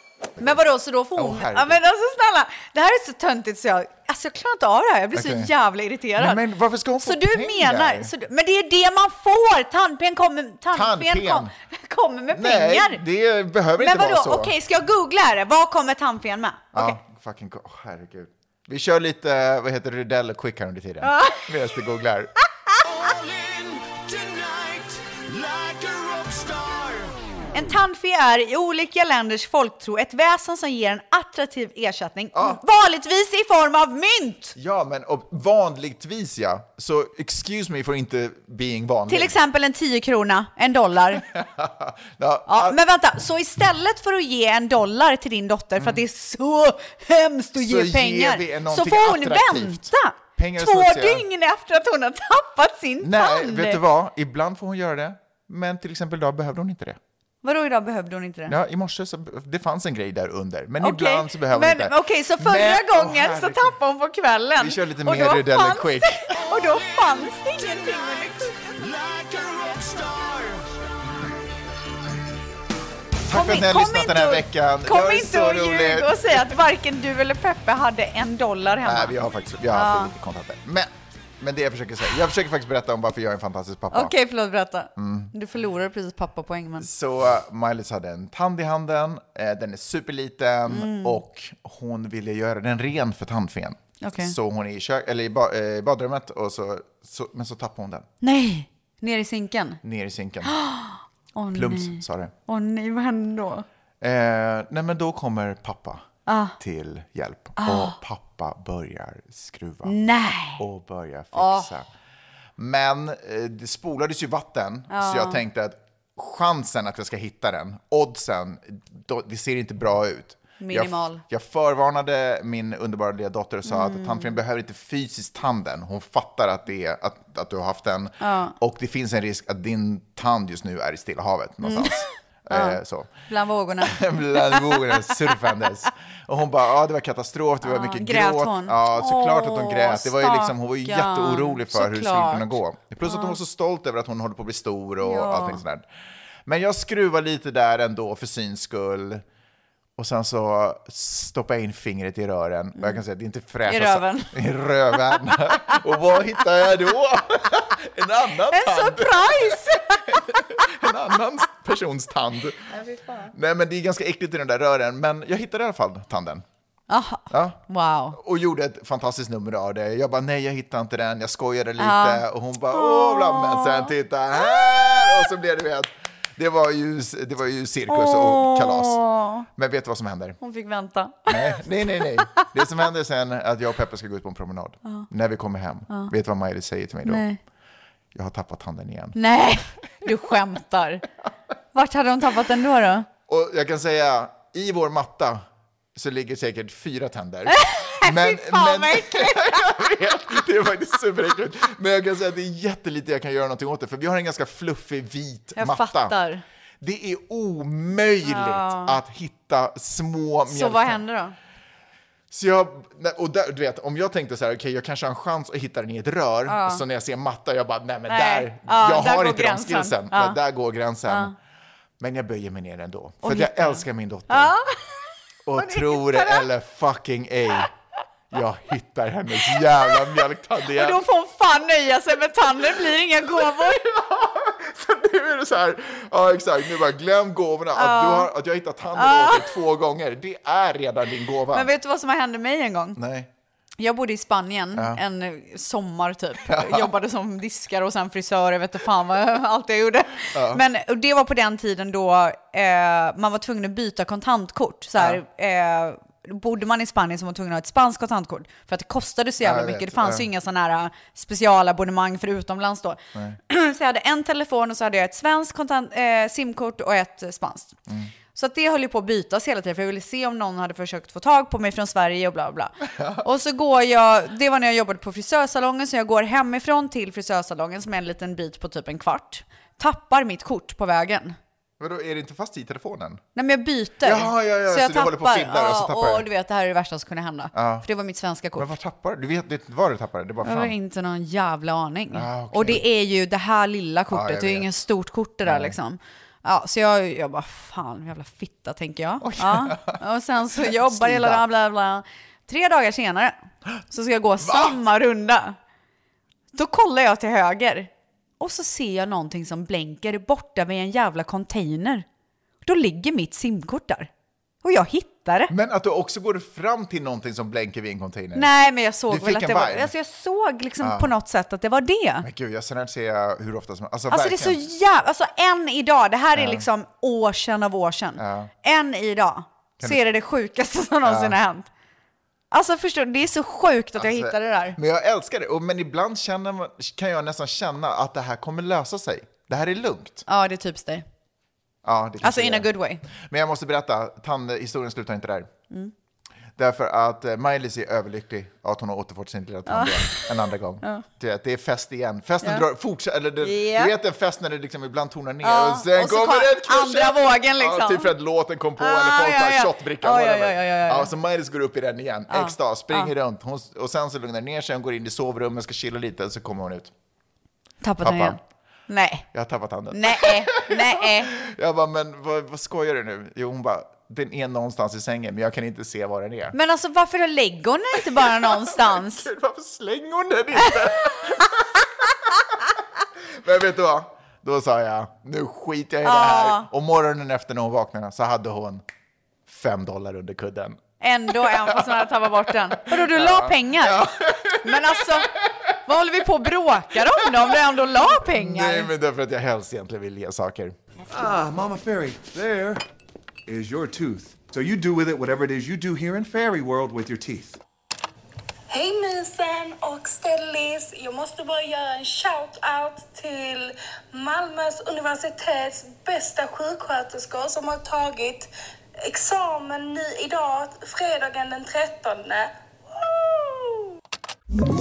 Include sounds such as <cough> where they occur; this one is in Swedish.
Men vadå, så då får Åh, hon... herregud. ja, men alltså snälla, det här är så töntigt så jag... Alltså jag klarar inte av det här, jag blir Okej. så jävla irriterad. Nej, men varför ska hon så få du pengar? menar, så du, men det är det man får! Tandpen kommer, tandfen Tandfen. kom, <laughs> kommer med Nej, pengar. det behöver Men inte vara vadå, så. okej ska jag googla här? Vad kommer tandfen med? Ja, fucking go- åh, herregud. Vi kör lite, vad heter det, Rydell och Quick här under tiden. Ja. <laughs> Medan det googlar. All in tonight, like a rock star. En tandfe är i olika länders folktro ett väsen som ger en attraktiv ersättning, vanligtvis i form av mynt. Ja, men och vanligtvis ja. Så excuse me for inte being vanlig. Till exempel en 10 krona, en dollar. <laughs> Ja, <laughs> Ja, men vänta, så istället för att ge en dollar till din dotter för att det är så hemskt att Så ge ger pengar, vi en så någonting får hon attraktivt. vänta Pengar är två smutsiga. dygn efter att hon har tappat sin Nej, tand. vet du vad? Ibland får hon göra det, men till exempel idag behövde hon inte det. Vadå idag behövde hon inte det? Ja, I morse så det fanns en grej där under, men Okej, ibland så behöver men, hon inte. Okej, så förra Men- åh, gången så herregud. tappade hon på kvällen. Vi kör lite Och mer då Rydell fanns Quick. det- Och då fanns det ingenting. Tack för att ni har lyssnat den här och- veckan. Det Kom var inte så och roligt. ljug och säg att varken du eller Peppe hade en dollar hemma. Nej, vi har faktiskt vi har haft lite kontakter. Men, men det jag försöker säga, jag försöker faktiskt berätta om varför jag är en fantastisk pappa. Okej, förlåt, berätta. Mm. Du förlorade precis pappapoäng, men... Så Miley hade en tand i handen, eh, den är superliten Mm. och hon ville göra den ren för tandfen. Okej. Så hon är i, kök, eller i, ba, eh, i badrummet, och så, så, men så tappade hon den Nej! Ner i sinken? ner i sinken. Åh <gasps> nej. Plums, sa det. Åh nej, vad hände då? Eh, nej, men då kommer pappa Ah. till hjälp. Och pappa börjar skruva. Nej! Och börjar fixa. Men eh, det spolades ju vatten, så jag tänkte att chansen att jag ska hitta den, oddsen, då, det ser inte bra ut. Minimal. Mm. Jag, jag förvarnade min underbara lilla dotter och sa att tandfen behöver inte fysiskt tanden. Hon fattar att, det är, att, att du har haft den. Och det finns en risk att din tand just nu är i Stilla havet någonstans. Mm. <laughs> Eh, så <laughs> Bland vågorna. bland vågorna surfandes. Och hon bara, ja det var katastrof, det var mycket Ah, grät gråt. hon? Ja, såklart att hon Åh, grät. Det var ju liksom, hon var ju stackarn. jätteorolig för hur det skulle Såklart. kunna gå. Plus att hon var så stolt över att hon håller på att bli stor och Ja. allting sådär. Men jag skruvar lite där ändå för syns skull. Och sen så stoppar jag in fingret i rören. Och jag kan säga att det är inte fräscha... I röven. I röven. <laughs> och vad hittar jag då? <laughs> en annan En tand surprise! en annan persons tand. Nej, men det är ganska äckligt i den där rören, men jag hittade i alla fall tanden. Aha. Ja. Wow. Och gjorde ett fantastiskt nummer av det. Jag bara, nej jag hittade inte den, jag skojade lite. Och hon bara, åh, bla, men sen titta här! Och så blev det, vet, det var ju, det var ju cirkus och kalas. Men vet du vad som händer? Hon fick vänta. Nej, nej, nej, nej. Det som händer sen är att jag och Peppe ska gå ut på en promenad. När vi kommer hem, vet du vad Maj-Lis säger till mig då? Nej. Jag har tappat tanden igen. Nej, du skämtar. Vart hade hon tappat den då? då? Och jag kan säga, i vår matta så ligger säkert fyra tänder. men, <laughs> <laughs> Fy fan vad äckligt. jag vet, det är faktiskt superäckligt. Men jag kan säga att det är jättelite jag kan göra någonting åt det, för vi har en ganska fluffig vit Jag matta. fattar. Det är omöjligt att hitta små Så vad hände då? så jag, nej, och där, du vet, om jag tänkte så här, okej, jag kanske har en chans att hitta den i ett rör, så när jag ser matta, jag bara, nej men Nej. där, Ja, jag där har går inte gränsen. den skillsen, Ja. men där går gränsen. Men jag böjer mig ner ändå, för att jag älskar min dotter. Och tror det eller fucking ej, jag hittar hennes jävla mjölktand igen. Och då får hon fan nöja sig med tanden, det blir inga gåvor. Så nu är det så här, ja exakt, nu bara glöm gåvorna, att, du har, att jag hittat tanden åt dig två gånger, det är redan din gåva. Men vet du vad som hände mig en gång? nej. Jag bodde i Spanien en sommar typ. Jobbade som diskare och sen frisör, jag vet inte fan vad <laughs> allt jag gjorde. Men och det var på den tiden då eh, man var tvungen att byta kontantkort. Så här, eh, Bodde man i Spanien så var man tvungen att ha ett spanskt kontantkort för att det kostade så jävla jag mycket. vet. Det fanns Ja. ju inga sådana här äh, specialabonnemang för utomlands då. <clears throat> Så jag hade en telefon och så hade jag ett svenskt kontant, eh, simkort och ett eh, spanskt. Mm. Så att det höll ju på att bytas hela tiden för jag ville se om någon hade försökt få tag på mig från Sverige och <laughs> bla bla. bla. och så går jag, det var när jag jobbade på frisörsalongen, så jag går hemifrån till frisörsalongen som är en liten bit på typ en kvart. Tappar mitt kort på vägen. Vadå, är det inte fast i telefonen? Nej men jag byter. Jaha, ja, ja, så du håller på och fiddlar och så Ja, tappar du. och du vet det här är det värsta som kunde hända. För det var mitt svenska kort. Men vad tappar du? Du vet, vet var du tappar det? Det är bara Jag har fram. inte någon jävla aning. Ah, okej. Och det är ju det här lilla kortet, Ja, jag det är ju vet. inget stort kort det där liksom. Ja, så jag, jag bara, fan jävla fitta tänker jag. Ja. Och <laughs> sen så jobbar jag hela Sida. dagen, bla bla. Tre dagar senare så ska <gasps> jag gå samma runda. Då kollar jag till höger och så ser jag någonting som blänker borta vid en jävla container. Då ligger mitt simkort där. Och jag hittade. Men att du också går fram till någonting som blänker vid en container. Nej, men jag såg Du väl fick att en det var... vibe. Alltså jag såg liksom Ja. på något sätt att det var det. Men gud, jag sen ser jag hur ofta som Alltså, Alltså det är så verkligen. jävla... Alltså än idag, det här är Ja. liksom år sedan av år sedan. Ja. Än idag Kan så du- är det det sjukaste som någonsin Ja. har hänt. Alltså förstår du, det är så sjukt att jag Alltså, hittade det där. Men jag älskar det. Och, men ibland känner man, kan jag nästan känna att det här kommer lösa sig. Det här är lugnt. Ja, det är typiskt dig. Ja, det Alltså kanske in det a är. good way. Men jag måste berätta, tandhistorien slutar inte där. Mm. Därför att eh, Maj-Lis är överlycklig att hon har återfått sin lilla tand igen en andra gång. Ja. Du vet, det är fest igen. Festen Ja. drar, fortsätter, eller det, Ja. du vet en fest när det liksom ibland tonar ner Ja, och sen och så kommer kom det ett andra crescendo. vågen liksom. Ja, typ för att låten kom på Ah, eller folk ja, tar ja. shotbrickan. Ja, ja, whatever. ja, ja, ja, ja. så Maj-Lis går upp i den igen, Ja. extas, springer Ja. runt. Hon, och sen så lugnar det ner sig, hon går in i sovrummet, ska chilla lite, så kommer hon ut. Tappat Pappa. den igen. Nej, Jag har tappat handen. nej, nej. Jag bara, men vad, vad skojar du nu? Jo, hon bara, den är någonstans i sängen, men jag kan inte se var den är. Men alltså varför lägger hon den inte bara någonstans? Gud, varför slänger hon den inte? <laughs> Men vet du vad? Då sa jag, nu skiter jag i det här. Och morgonen efter när hon vaknade så hade hon fem dollar under kudden. Ändå är han fast hon hade tappat bort den. Vadå, du la pengar? Men alltså, vad håller vi på och bråkar om då om du ändå la pengar? Nej, men därför att jag helst egentligen vill ge saker. Ah, Mama Fairy, there is your tooth. So you do with it whatever it is you do here in Fairy World with your teeth. Hej Mysen och Stellis! Jag måste bara göra en shout-out till Malmös universitets bästa sjuksköterskor som har tagit examen nu idag, fredagen den 13.